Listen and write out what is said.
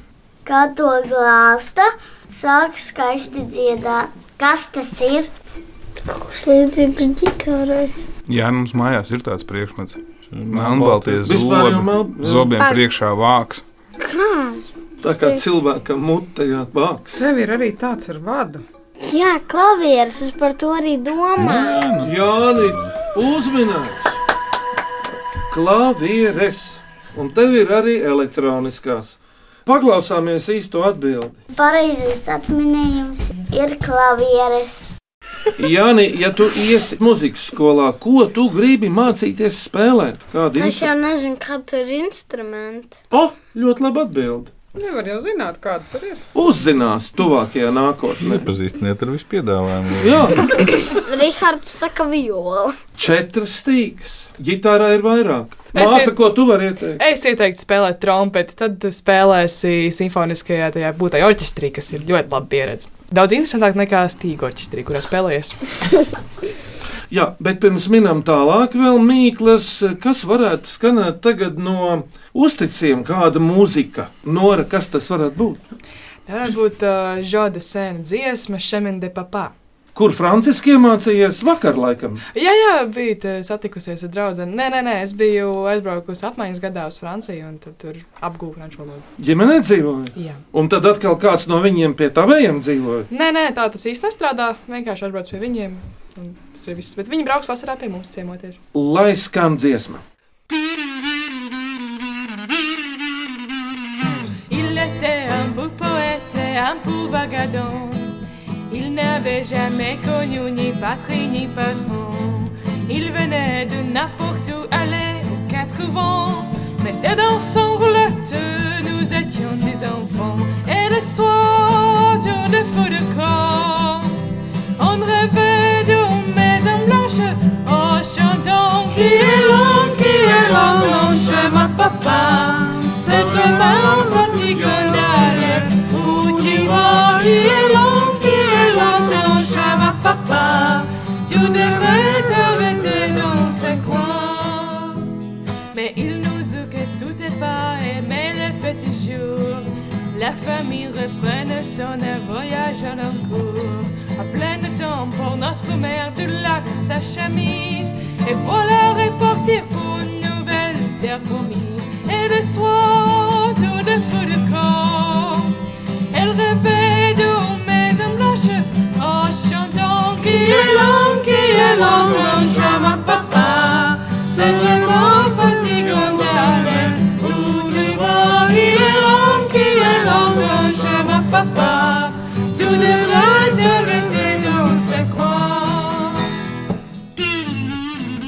Kā to glāsta, sāk skaisti dziedāt. Kas tas ir? Kas līdzīgs ģitārai? Jā, nu, mums mājās ir tāds priekšmets. Melnbalties Vispār jau zobi, mel- jā. zobiem Ar- priekšā vāks. Kāds? Tā kā cilvēkam mutē vāks. Tev ir arī tāds ar vadu. Jā, klavieres, es par to arī domāju. nu. Jāni, uzmanīts! Klavieres! Un tev ir arī elektroniskās. Paklausāmies īsto atbildi. Pareizais atminējums ir klavieres. Jāni, ja tu iesi muzikas skolā, ko tu gribi mācīties spēlēt? Kādu Es jau instrumentu? nezinu, kāda tur ir instrumenta. O, ļoti labi atbildi. Nevar jau zināt, kāda tur ir. Uzzinās tuvākajā nākotnē. Nepazīstiniet ar visu piedāvājumu. Jā, Rihards saka, viola. četras stīgas. Gitārā ir vairāk. Es Māsa, ir- ko tu vari ieteikt? Es ieteiktu spēlēt trompeti, tad tu spēlēsi simfoniskajā tajā būtai orķestrī, kas ir ļoti laba pieredze. Daudz interesantāk nekā stīga orķestrī, kurā spēlējies. Jā, bet pirms minam tālāk, vēl mīklas, kas varētu skanēt tagad no uzticiem, kāda mūzika, Nora, kas tas varētu būt? Tā varētu būt uh, Žoda sēna dziesma Šemende papā. Kur Franciski iemācījies vakar, laikam? Jā, jā, bija te satikusies ar draugu. Nē, nē, nē, es biju aizbraukusi apmaiņas gadā uz Franciju un tad tur apgūvu franču valodu. Ģimenē dzīvoja. Jā. Un tad atkal kāds no viņiem pie tavējiem dzīvoja. Nē, nē, tā tas īsti nestrādā. Vienkārši aizbraucu pie viņiem. un Tas ir viss. Bet viņi brauks vasarā pie mums ciemoties. Lai skan dziesma. Il était un beau poète et un beau vagabond. Il n'avait jamais connu ni patrie ni patron. Il venait de n'importe où, allait aux quatre vents. Mais dedans son roulotte, nous étions des enfants. Et le soir, autour de feu de camp, on rêvait d'une maison blanche en oh, chantant Qui est long, qui est long, long chemin, papa C'est demain fatigant d'aller où tu vas Qui est long, qui est long, long chemin, papa Tu devrais t'arrêter dans ce coin mais il nous écoutait pas, aimait les petits jours. La famille reprenait son voyage à leur cours. À plein temps pour notre mère du lac sa chemise. Et voilà repartir pour une nouvelle terre promise. Et le soir, tout de feu de corps. Elle rêvait d'une maison blanche en chantant Qui est long, qui est long, long chemin, papa C'est vraiment fatigant d'aller où tu vas Qui est long, qui est long, long chemin, papa Tu devrais t'arrêter dans ce coin